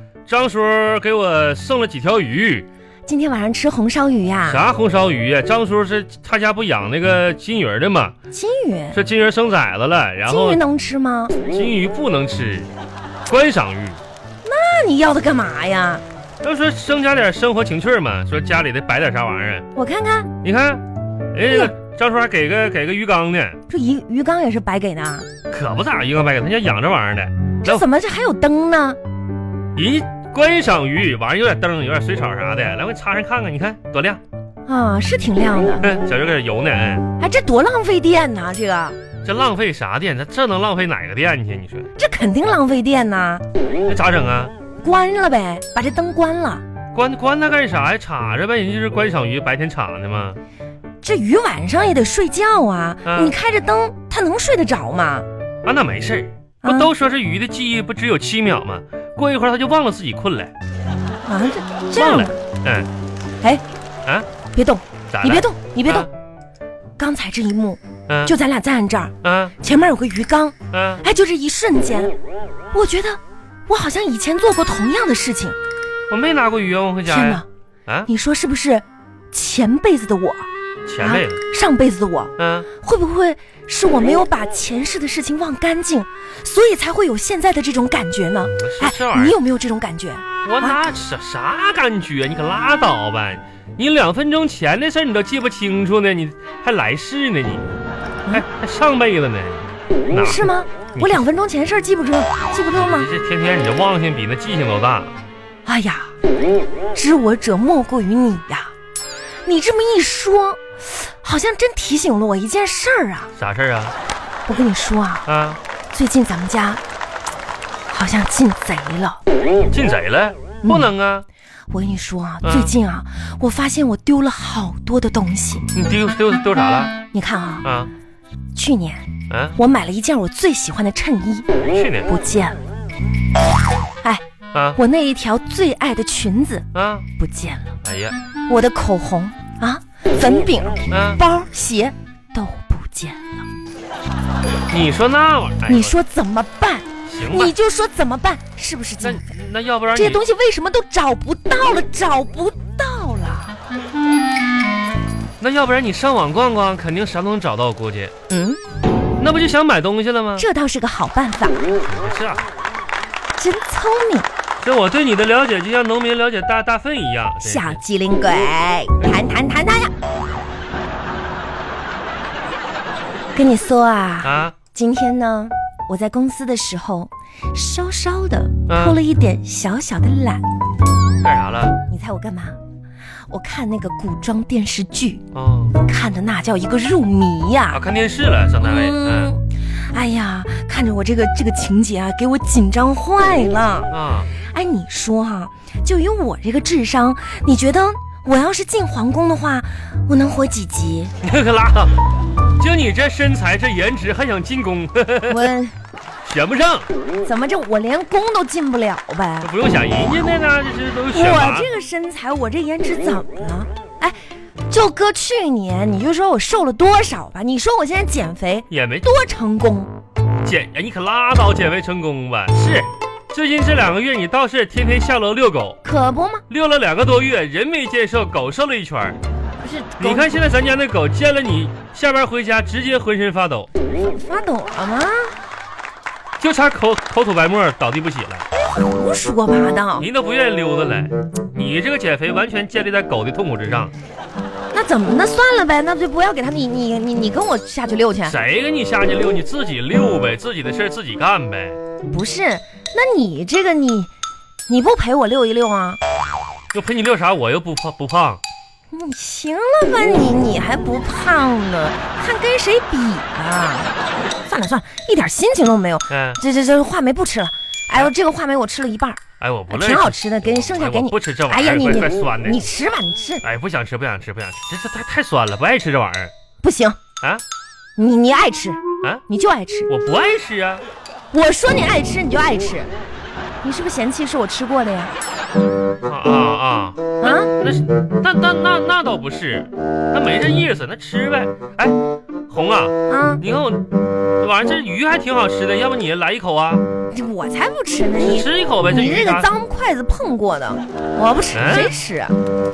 张叔给我送了几条鱼，今天晚上吃红烧鱼呀、啥红烧鱼呀？张叔是他家不养那个金鱼儿的嘛？金鱼，这金鱼儿生崽子了，然金后鱼能吃吗？金鱼不能吃，观赏鱼。那你要它干嘛呀？要说增加点生活情趣儿嘛，说家里得摆点啥玩意儿。我看看你看，哎，这个张叔还给个给个鱼缸呢，这鱼鱼缸也是白给的啊，可不咋鱼缸白给，他家养这玩意儿的。这怎么这还有灯呢？咦，观赏鱼玩意儿有点灯，有点水草啥的，来我插上看看，你看多亮。啊，是挺亮的。嗯，小鱼搁这游呢，嗯，哎，这多浪费电呐、这个这浪费啥电？这这能浪费哪个电去？你说这肯定浪费电呐、这咋整啊？关了呗，把这灯关了。关关它干啥呀？插着呗，人家就是观赏鱼，白天插的嘛。这鱼晚上也得睡觉啊，嗯你开着灯，它能睡得着吗？啊，那没事儿。不啊都说这鱼的记忆不只有七秒吗？过一会儿它就忘了自己困了，啊，这这忘样了吧，。哎嗯，啊别动，咋你别了？动，你别动啊。刚才这一幕，嗯，就咱俩站这儿，嗯前面有个鱼缸，嗯，哎，就这一瞬间，我觉得我好像以前做过同样的事情。我没拿过鱼啊，我回天家呀哪，。啊，你说是不是？前辈子的我，前辈子，上辈子的我，嗯，会不会是我没有把前世的事情忘干净，所以才会有现在的这种感觉呢？嗯是这玩意哎，你儿，有没有这种感觉？我哪啥啥感觉？啊你可拉倒吧！你两分钟前的事儿你都记不清楚呢，你还来世呢你，还还上辈子呢？哪嗯是？吗？你我两分钟前事儿记不住，记不住你吗？这天天你这忘性比那记性都大。哎呀，知我者莫过于你呀！你这么一说，好像真提醒了我一件事儿啊！啥事儿啊？我跟你说啊，啊，最近咱们家好像进贼了。进贼了？嗯不能啊！我跟你说啊，嗯最近啊，我发现我丢了好多的东西。你丢丢丢啥了？你看啊，啊，去年嗯、我买了一件我最喜欢的衬衣，去年不见了。哎，啊我那一条最爱的裙子啊，不见了，哎呀，我的口红啊、粉饼、啊，包、鞋都不见了。你说那玩意儿，哎呦你说怎么办？行吧你？就说怎么办？是不是那金飞？那要不然这些你东西为什么都找不到了？找不到了。那要不然你上网逛逛，肯定啥都能找到，我估计。嗯，那不就想买东西了吗？这倒是个好办法，是啊，真聪明。这我对你的了解就像农民了解大大粪一样。真是小机灵鬼，弹弹弹弹呀！跟你说啊，啊，今天呢，我在公司的时候，稍稍的啊嗯偷了一点小小的懒。干啥了？你猜我干嘛？我看那个古装电视剧，哦，看的那叫一个入迷啊，呀、看电视了，上单位。嗯嗯，哎呀，看着我这个这个情节啊，给我紧张坏了。啊，哎，你说哈、就以我这个智商，你觉得我要是进皇宫的话，我能活几级？你可拉倒。就你这身材，这颜值，还想进宫，呵呵我选不上，怎么这我连宫都进不了呗这？不用想，人家那那这都是选我拔。这个身材，我这颜值怎么了？哎，就搁去年，你就说我瘦了多少吧？你说我现在减肥也没多成功？减，哎，你可拉倒，减肥成功吧？是，最近这两个月你倒是天天下楼遛狗，可不吗？遛了两个多月，人没见瘦，狗瘦了一圈儿。不是，你看现在咱家那狗见了你，下班回家直接浑身发抖，发抖了吗？就差口口吐白沫倒地不起了，胡说八道！人都不愿意溜达了。你这个减肥完全建立在狗的痛苦之上，那怎么？那算了呗，那就不要给他们。你你你你跟我下去溜去。谁跟你下去溜？你自己溜呗，自己的事儿自己干呗。不是，那你这个你，你不陪我溜一溜啊？又陪你溜啥？我又不胖不胖，你行了吧你，你还不胖呢？看跟谁比啊？算了算了，一点心情都没有。嗯，这这这话梅不吃了，哎呦，这个话梅我吃了一半儿，哎，我不乐意挺好吃的，给你剩下哎给我你。不吃这玩哎意呀，儿，你怪你怪酸的。你吃吧，你吃哎，不想吃，不想吃，不想吃，这这太太酸了，不爱吃这玩意儿不行，啊你你爱吃啊！你就爱吃，我不爱吃啊，我说你爱吃你就爱吃，你是不是嫌弃是我吃过的呀？啊啊啊！啊，那是那那那那倒不是，那没这意思，那吃呗。哎，红啊，啊，你看我晚上这鱼还挺好吃的，要不你来一口啊？我才不吃呢！你吃一口呗，这你鱼啊那啥个？脏筷子碰过的，我不吃，嗯谁吃啊？